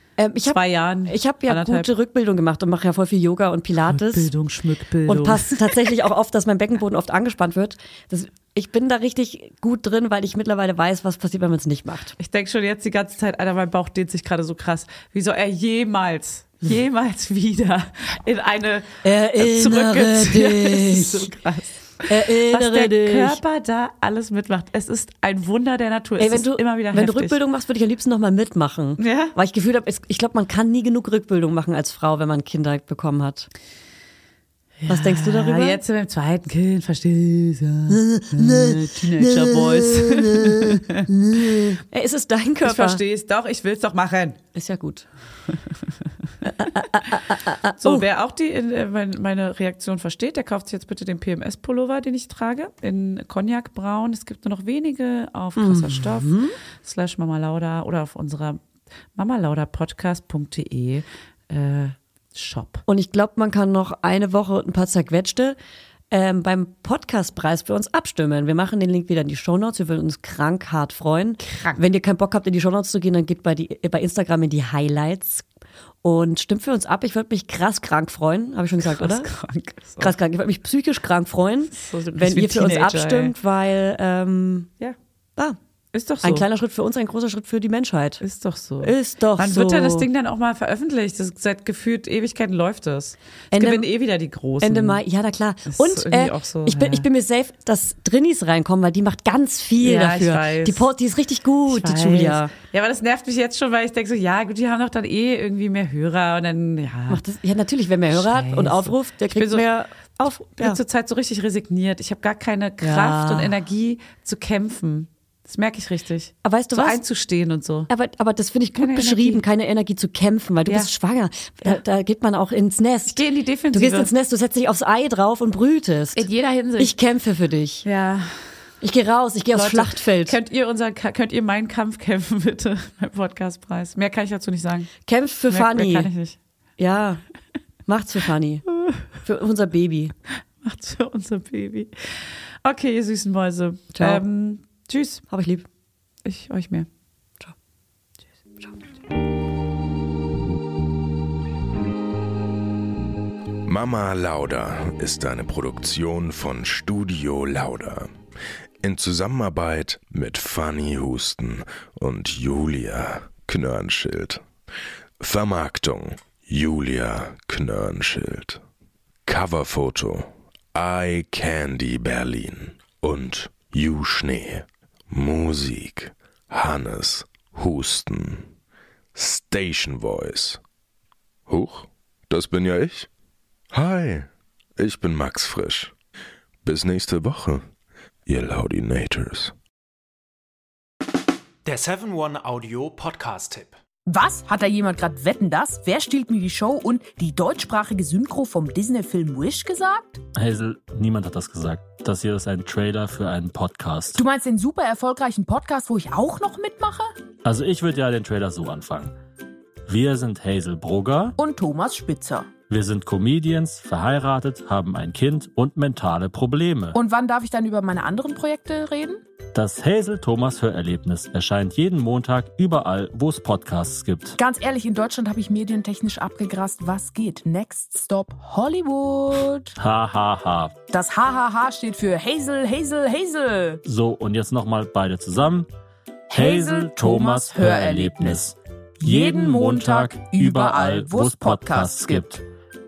Ähm, ich hab- zwei Jahren. Ich habe ja anderthalb. gute Rückbildung gemacht und mache ja voll viel Yoga und Pilates. Bildung, Schmückbildung. Und passt tatsächlich auch oft, dass mein Beckenboden oft angespannt wird. Das, ich bin da richtig gut drin, weil ich mittlerweile weiß, was passiert, wenn man es nicht macht. Ich denke schon jetzt die ganze Zeit, Alter, mein Bauch dehnt sich gerade so krass. Wie soll er jemals, jemals wieder in eine Hm. Erinnere zurückgezogen- Ja, das ist so dich. krass. Was Erinnere der dich. Körper da alles mitmacht. Es ist ein Wunder der Natur. Ey, es wenn ist du, immer wieder wenn heftig. du Rückbildung machst, würde ich am liebsten nochmal mitmachen. Ja? Weil ich gefühlt habe, ich glaube, man kann nie genug Rückbildung machen als Frau, wenn man Kinder bekommen hat. Was denkst du darüber? Ja, Ah, jetzt beim zweiten Kind, verstehst du? Äh, Teenager Boys. Ey, es ist dein Ich Körper. versteh's doch, ich will's doch machen. Ist ja gut. So, wer auch die, äh, mein- meine Reaktion versteht, der kauft sich jetzt bitte den PMS-Pullover, den ich trage, in Cognac Braun. Es gibt nur noch wenige auf krasser Stoff, slash Mama Lauda oder auf unserer mamalauda-podcast.de äh, Shop. Und ich glaube, man kann noch eine Woche und ein paar zerquetschte ähm, beim Podcastpreis für uns abstimmen. Wir machen den Link wieder in die Shownotes. Wir würden uns krank hart freuen. Krank. Wenn ihr keinen Bock habt, in die Shownotes zu gehen, dann geht bei, die, bei Instagram in die Highlights und stimmt für uns ab. Ich würde mich krass krank freuen, habe ich schon gesagt, Krass oder? krank. So. Krass krank. Ich würde mich psychisch krank freuen, So ein bisschen wenn ihr für uns Teenager, abstimmt, weil ähm, Ja. ah, Ist doch so. ein kleiner Schritt für uns, ein großer Schritt für die Menschheit. Ist doch so. Ist doch Wann so. wird denn das Ding dann auch mal veröffentlicht? Das, seit gefühlt Ewigkeiten läuft das. Es Ende- gewinnen eh wieder die Großen. Ende Mai, ja, na klar. Das ist Und irgendwie äh, auch so, ich, bin, hä? ich bin mir safe, dass Drinis reinkommen, weil die macht ganz viel Ja, dafür. ich weiß. Die, Post, die ist richtig gut, Ich die weiß. Julia. Ja, aber das nervt mich jetzt schon, weil ich denke so, ja, gut, die haben doch dann eh irgendwie mehr Hörer und dann, ja. Macht das, ja, natürlich, wer mehr Hörer hat und Scheiße. aufruft, der Ich bin kriegt so- mehr auf. Ich bin Ja. zurzeit so richtig resigniert. Ich habe gar keine Kraft und Energie zu kämpfen. Das merke ich richtig. Aber weißt du so was? einzustehen und so. Aber, aber das finde ich gut Keine beschrieben, Energie. keine Energie zu kämpfen, weil du Ja. bist schwanger. Da, da geht man auch ins Nest. Ich geh in die Du Defensive. gehst ins Nest, du setzt dich aufs Ei drauf und brütest. jeder Hinsicht. Ich kämpfe für dich. ja. Ich gehe raus, ich gehe aufs Leute, Schlachtfeld. Könnt ihr, unser, könnt ihr meinen Kampf kämpfen, bitte, beim Podcastpreis? Mehr kann ich dazu nicht sagen. Kämpf für Mehr, mehr kann ich Fanny. nicht. Ja, macht's für Fanny. Für unser Baby. Macht's für unser Baby. Okay, ihr süßen Mäuse. Ciao. Ähm, tschüss. Hab ich lieb. Ich euch mehr. Ciao. Mama Lauda ist eine Produktion von Studio Lauda. In Zusammenarbeit mit Fanny Husten und Julia Knörnschild. Vermarktung Julia Knörnschild. Coverfoto Eye Candy Berlin und You Schnee. Musik Hannes Husten. Station Voice. Huch, das bin ja ich. Hi, ich bin Max Frisch. Bis nächste Woche, ihr Laudinators. Der 7-One Audio Podcast-Tipp. Was? Hat da jemand gerade Wetten das? Wer stiehlt mir die Show und die deutschsprachige Synchro vom Disney-Film Wish gesagt? Hazel, niemand hat das gesagt. Das hier ist ein Trailer für einen Podcast. Du meinst den super erfolgreichen Podcast, wo ich auch noch mitmache? Also ich würde ja den Trailer so anfangen. Wir sind Hazel Brugger, Und Thomas Spitzer. wir sind Comedians, verheiratet, haben ein Kind und mentale Probleme. Und wann darf ich dann über meine anderen Projekte reden? Das Hazel Thomas Hörerlebnis erscheint jeden Montag überall, wo es Podcasts gibt. Ganz ehrlich, in Deutschland habe ich medientechnisch abgegrast, was geht. Next Stop Hollywood. Ha ha ha. Das HHH steht für Hazel, Hazel, Hazel. So und jetzt nochmal beide zusammen. Hazel Thomas Hörerlebnis. Jeden Montag überall, wo es Podcasts gibt.